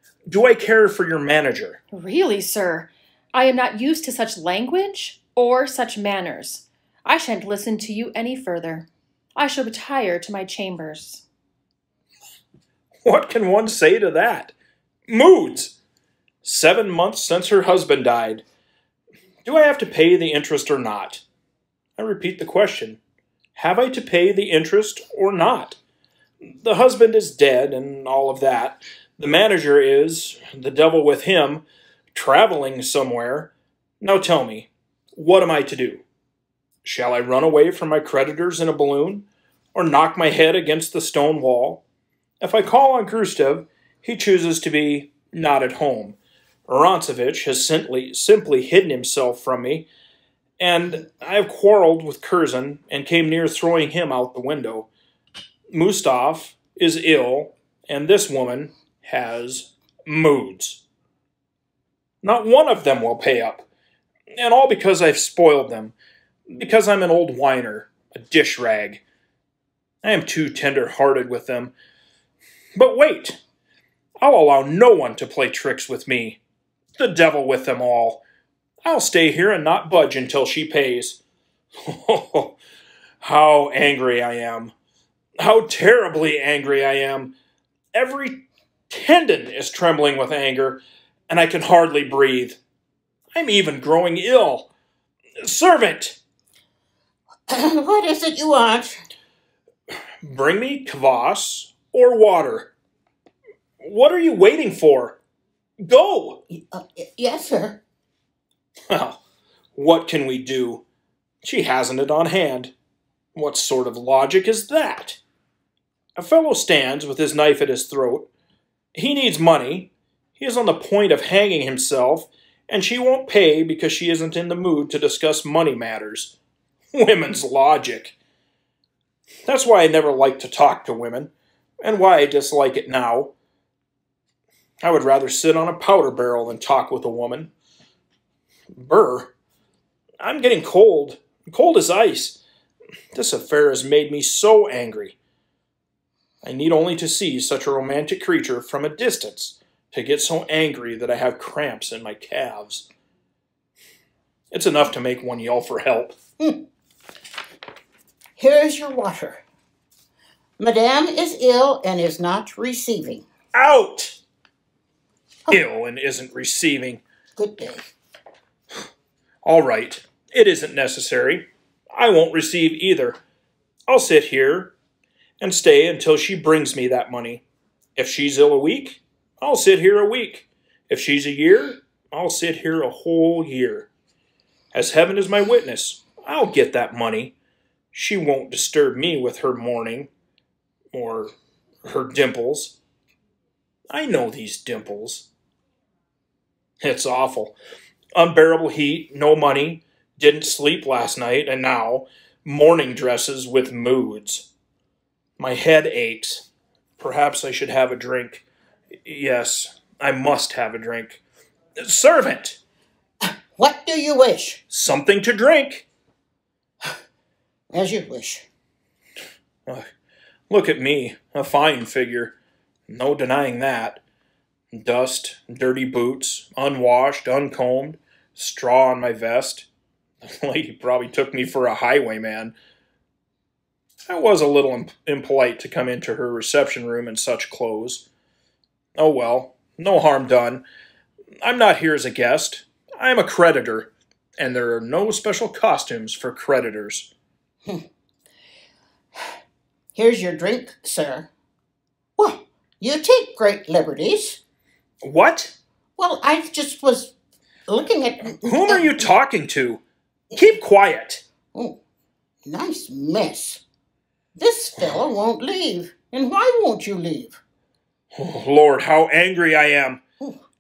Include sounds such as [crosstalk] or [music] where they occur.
do I care for your manager? Really, sir, I am not used to such language or such manners. I shan't listen to you any further. I shall retire to my chambers. What can one say to that? Moods! Seven months since her husband died. Do I have to pay the interest or not? I repeat the question. Have I to pay the interest or not? The husband is dead and all of that. The manager is, the devil with him, traveling somewhere. Now tell me, what am I to do? Shall I run away from my creditors in a balloon? Or knock my head against the stone wall? If I call on Khrushchev, he chooses to be not at home. Arontsevich has simply, simply hidden himself from me, and I have quarreled with Curzon and came near throwing him out the window. Mustaf is ill, and this woman has moods. Not one of them will pay up, and all because I've spoiled them, because I'm an old whiner, a dish rag. I am too tender hearted with them. But wait! I'll allow no one to play tricks with me. The devil with them all. I'll stay here and not budge until she pays. Oh, [laughs] how angry I am. How terribly angry I am. Every tendon is trembling with anger, and I can hardly breathe. I'm even growing ill. Servant, [laughs] what is it you want? bring me kvass or water. What are you waiting for? Go! Uh, yes, sir. Well, what can we do? She hasn't it on hand. What sort of logic is that? A fellow stands with his knife at his throat. He needs money. He is on the point of hanging himself, and she won't pay because she isn't in the mood to discuss money matters. Women's logic. That's why I never like to talk to women, and why I dislike it now. I would rather sit on a powder barrel than talk with a woman. Burr, I'm getting cold, cold as ice. This affair has made me so angry. I need only to see such a romantic creature from a distance to get so angry that I have cramps in my calves. It's enough to make one yell for help. Hmm. Here is your water. Madame is ill and is not receiving. Out! Oh. Ill and isn't receiving. Good day. All right, it isn't necessary. I won't receive either. I'll sit here and stay until she brings me that money. If she's ill a week, I'll sit here a week. If she's a year, I'll sit here a whole year. As heaven is my witness, I'll get that money. She won't disturb me with her mourning or her dimples. I know these dimples. It's awful. Unbearable heat, no money, didn't sleep last night, and now morning dresses with moods. My head aches. Perhaps I should have a drink. Yes, I must have a drink. Servant! What do you wish? Something to drink. As you wish. Look at me, a fine figure. No denying that. Dust, dirty boots, unwashed, uncombed, straw on my vest. The [laughs] lady probably took me for a highwayman. I was a little impolite to come into her reception room in such clothes. Oh well, no harm done. I'm not here as a guest. I am a creditor, and there are no special costumes for creditors. [sighs] Here's your drink, sir. Well, you take great liberties. What? Well, I just was looking at. Whom are you talking to? Keep quiet. Oh, nice mess. This fellow won't leave. And why won't you leave? Oh, Lord, how angry I am. Oh.